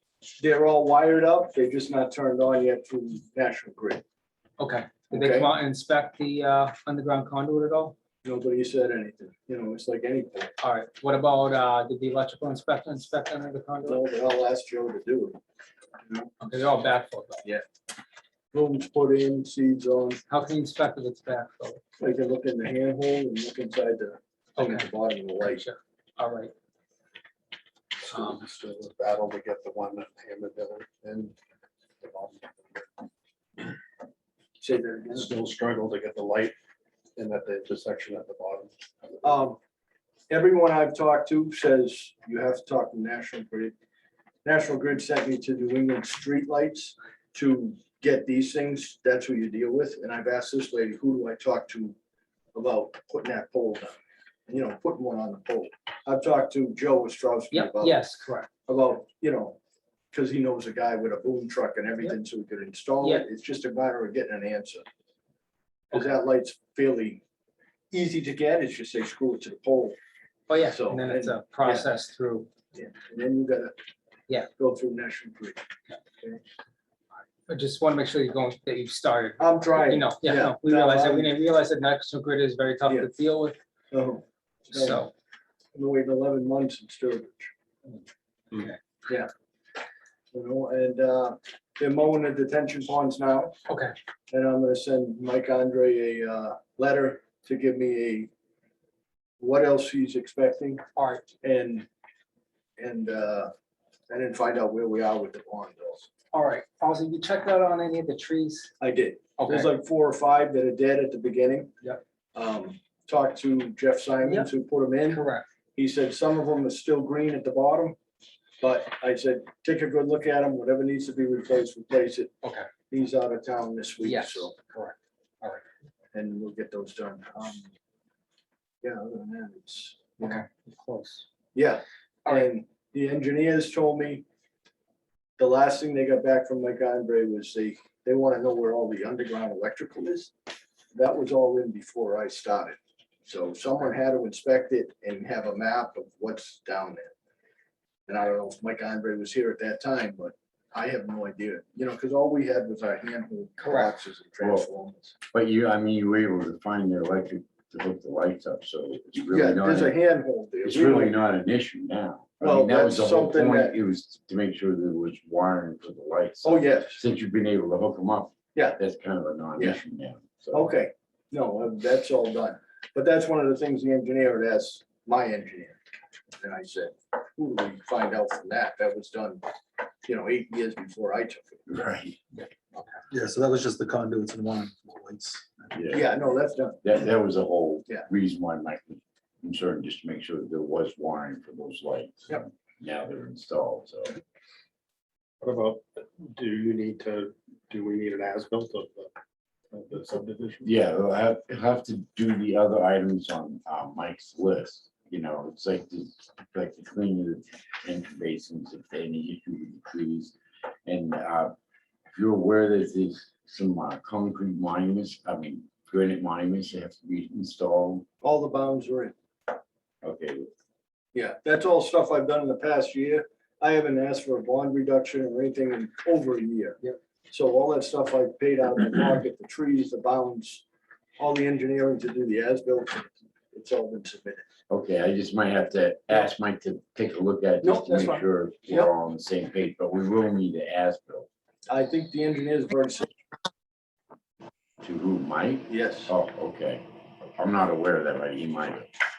they're all wired up. They're just not turned on yet through National Grid. Okay. Did they come out and inspect the uh, underground conduit at all? Nobody said anything, you know, it's like anything. All right. What about, uh, did the electrical inspector inspect under the conduit? Well, but I'll ask Joe to do it. Okay, they're all backfilled. though. Rooms put in, seeds on, How can you inspect if it's backfilled? they can look in the handhole and look inside the, thing at the bottom of the light. Gotcha. All right. Um, so it was a battle to get the one that hammered down and. the bottom. Say that again. Still struggle to get the light in at the intersection at the bottom. Um, everyone I've talked to says you have to talk to National Grid. National Grid sent me to New England Streetlights to get these things. That's who you deal with. And I've asked this lady, who do I talk to about putting that pole down? And, You know, putting one on the pole. I've talked to Joe Ostrowski Yep, about yes, correct. about, you know, because he knows a guy with a boom truck and everything, so we could install it. It's just a matter of getting an answer. Because that light's fairly easy to get. It's just they screw it to the pole. Oh, yeah. So, And then it's and- a process through. And then you gotta. Yeah. Go through National Grid. I just want to make sure you're going, that you've started. I'm You trying. know, yeah, Yeah. no, we No, realize that. We I'm- didn't realize that national grid is very tough to Yeah. deal with. Oh, No. So, I've been waiting eleven months in Sturbridge. Mm. Hmm. Yeah. You know, and uh, they're mowing the detention ponds now. okay, And I'm gonna send Mike Andre a uh, letter to give me a what else he's expecting all right, and, and, uh, and then find out where we are with the pond bills. all right. Also, you checked out on any of the trees? I did. Okay, There's like four or five that are dead at the beginning. Yep. Um, talked to Jeff Simons who put them in. correct. He said some of them are still green at the bottom. But I said, take a good look at them. Whatever needs to be replaced, replace it. Okay, He's out of town this week, yes, so. correct. and we'll get those done. Um, Yeah, other than that, it's, Okay, close. yeah, All right. and the engineers told me the last thing they got back from Mike Andre was they, they want to know where all the underground electrical is. That was all in before I started. So someone had to inspect it and have a map of what's down there. And I don't know if Mike Andre was here at that time, but I have no idea, you know, because all we had was our handheld Correct. boxes and transformers. But you, I mean, you were able to find the electric to hook the lights up, so it's Yeah, really there's not, a handhold there. it's We don't- really not an issue now. I Well, mean, that was the that's whole something point, that- it was to make sure there was wiring for the lights. Oh, yes, Since you've been able to hook them up. Yeah. Oh. That's kind of a non-issue now, so. okay, no, uh, that's all done, but that's one of the things the engineer had asked my engineer. And I said, who do we find out from that, that was done, you know, eight years before I took it. Right, Yeah, so that was just the conduits and one lights. yeah, Yeah, no, that's done, that, that was the whole Yeah. reason why my concern, just to make sure that there was wiring for those lights. Yep. Now they're installed, so. What about, do you need to, do we need an as-built of the, of the subdivision? Yeah, we'll have, we'll have to do the other items on uh, Mike's list, you know, it's like, the like the cleaning of the entry basins, if they need to with the trees. And uh, if you're aware that there's some uh, concrete monuments, I mean granite monuments that have to be installed, all the bounds were in, okay, yeah, that's all stuff I've done in the past year. I haven't asked for a bond reduction or anything in over a year. Yep. So all that stuff I paid out of the pocket, the trees, the bounds, all the engineering to do the as-built, it's all been submitted. okay, I just might have to ask Mike to take a look at it No, just to that's make fine. sure Yep. we're all on the same page, but we will need to ask Bill I think the engineers have already said to who, Mike? yes. Oh, okay, I'm not aware of that, but he might have.